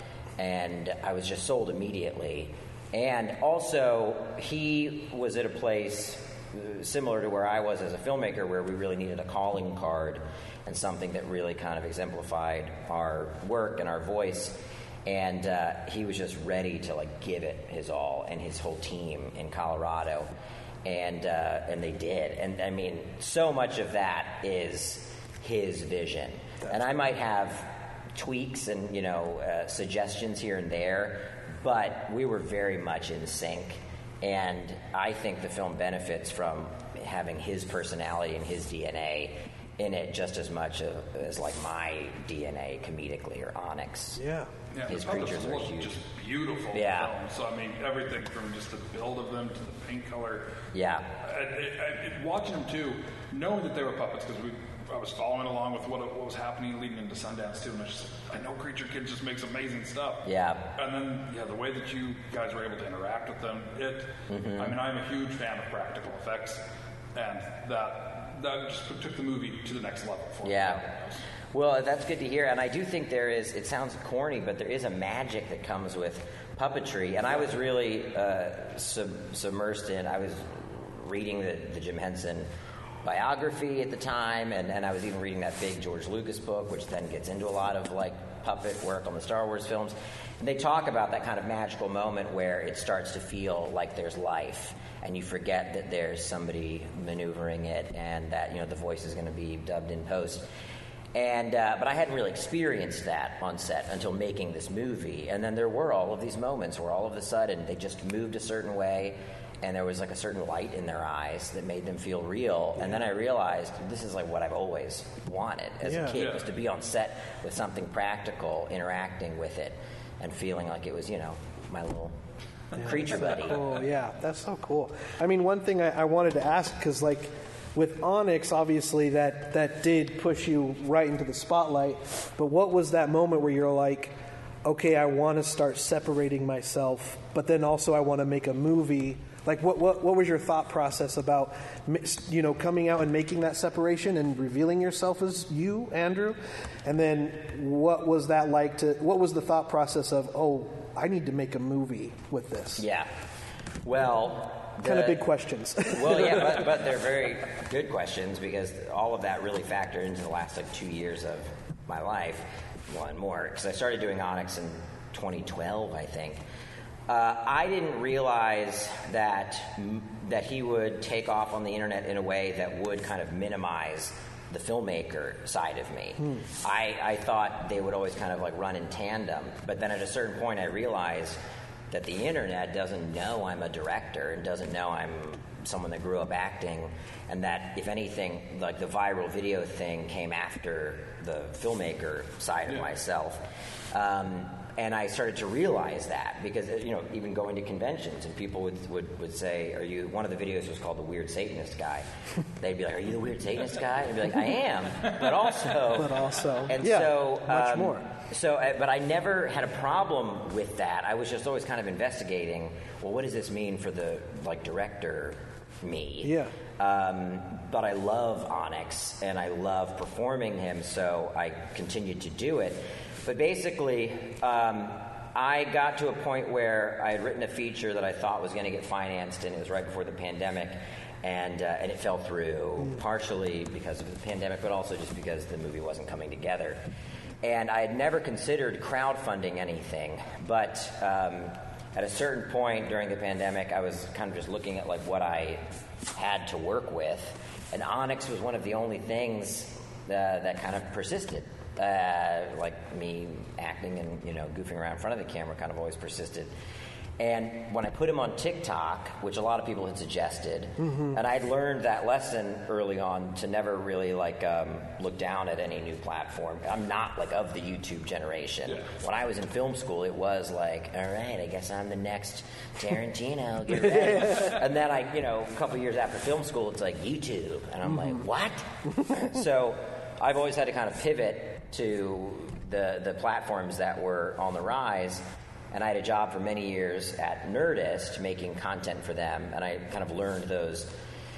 and I was just sold immediately. And also, he was at a place similar to where I was as a filmmaker, where we really needed a calling card and something that really kind of exemplified our work and our voice and uh, he was just ready to like give it his all and his whole team in Colorado, and uh, and they did. And I mean, so much of that is his vision, and I might have tweaks and you know uh, suggestions here and there, but we were very much in sync. And I think the film benefits from having his personality and his DNA in it just as much of, as like my DNA comedically or Onyx. Yeah. Yeah, His creatures are huge. just beautiful. Yeah. film. So I mean, everything from just the build of them to the paint color. Yeah. I, I, I, watching them too, knowing that they were puppets because we, I was following along with what, what was happening leading into Sundance too, and I just, I know Creature Kids just makes amazing stuff. Yeah. And then, yeah, the way that you guys were able to interact with them, it. Mm-hmm. I mean, I'm a huge fan of practical effects, and that that just took the movie to the next level for me. Yeah. Well, that's good to hear. And I do think there is, it sounds corny, but there is a magic that comes with puppetry. And I was really uh, sub- submersed in, I was reading the, the Jim Henson biography at the time, and, and I was even reading that big George Lucas book, which then gets into a lot of like puppet work on the Star Wars films. And they talk about that kind of magical moment where it starts to feel like there's life, and you forget that there's somebody maneuvering it, and that you know the voice is going to be dubbed in post. And uh, but I hadn't really experienced that on set until making this movie. And then there were all of these moments where all of a sudden they just moved a certain way, and there was like a certain light in their eyes that made them feel real. And then I realized this is like what I've always wanted as Yeah. a kid Yeah. was to be on set with something practical, interacting with it, and feeling like it was you know my little creature buddy. Oh yeah, that's so cool. I mean, one thing I, I wanted to ask because like with Onyx, obviously that that did push you right into the spotlight. But what was that moment where you're like, okay, I want to start separating myself, but then also I want to make a movie. Like, what, what, what was your thought process about, you know, coming out and making that separation and revealing yourself as you, Andrew? And then what was that like to, what was the thought process of, oh, I need to make a movie with this? Yeah. Well, kind of big questions. well, yeah, but, but they're very good questions because all of that really factored into the last like two years of my life, one more. Because I started doing Onyx in 2012, I think. Uh, I didn't realize that that he would take off on the internet in a way that would kind of minimize the filmmaker side of me. Hmm. I, I thought they would always kind of like run in tandem, but then at a certain point, I realized that the internet doesn't know I'm a director and doesn't know I'm someone that grew up acting, and that if anything, like the viral video thing came after the filmmaker side yeah. of myself. Um, and I started to realize that because you know even going to conventions and people would, would, would say, "Are you?" One of the videos was called "The Weird Satanist Guy." They'd be like, "Are you the Weird Satanist guy?" And I'd be like, "I am," but also, but also, and yeah, so much um, more. So, uh, but I never had a problem with that. I was just always kind of investigating. Well, what does this mean for the like director me? Yeah. Um, but I love Onyx and I love performing him, so I continued to do it. But basically, um, I got to a point where I had written a feature that I thought was going to get financed, and it was right before the pandemic, and uh, and it fell through partially because of the pandemic, but also just because the movie wasn't coming together. And I had never considered crowdfunding anything, but um, at a certain point during the pandemic, I was kind of just looking at like what I had to work with, and Onyx was one of the only things uh, that kind of persisted uh, like me acting and you know goofing around in front of the camera kind of always persisted. And when I put him on TikTok, which a lot of people had suggested, mm-hmm. and I'd learned that lesson early on to never really like um, look down at any new platform. I'm not like of the YouTube generation. Yeah. When I was in film school, it was like, all right, I guess I'm the next Tarantino. Get ready. and then I, you know, a couple years after film school, it's like YouTube, and I'm mm-hmm. like, what? so I've always had to kind of pivot to the, the platforms that were on the rise. And I had a job for many years at Nerdist making content for them, and I kind of learned those,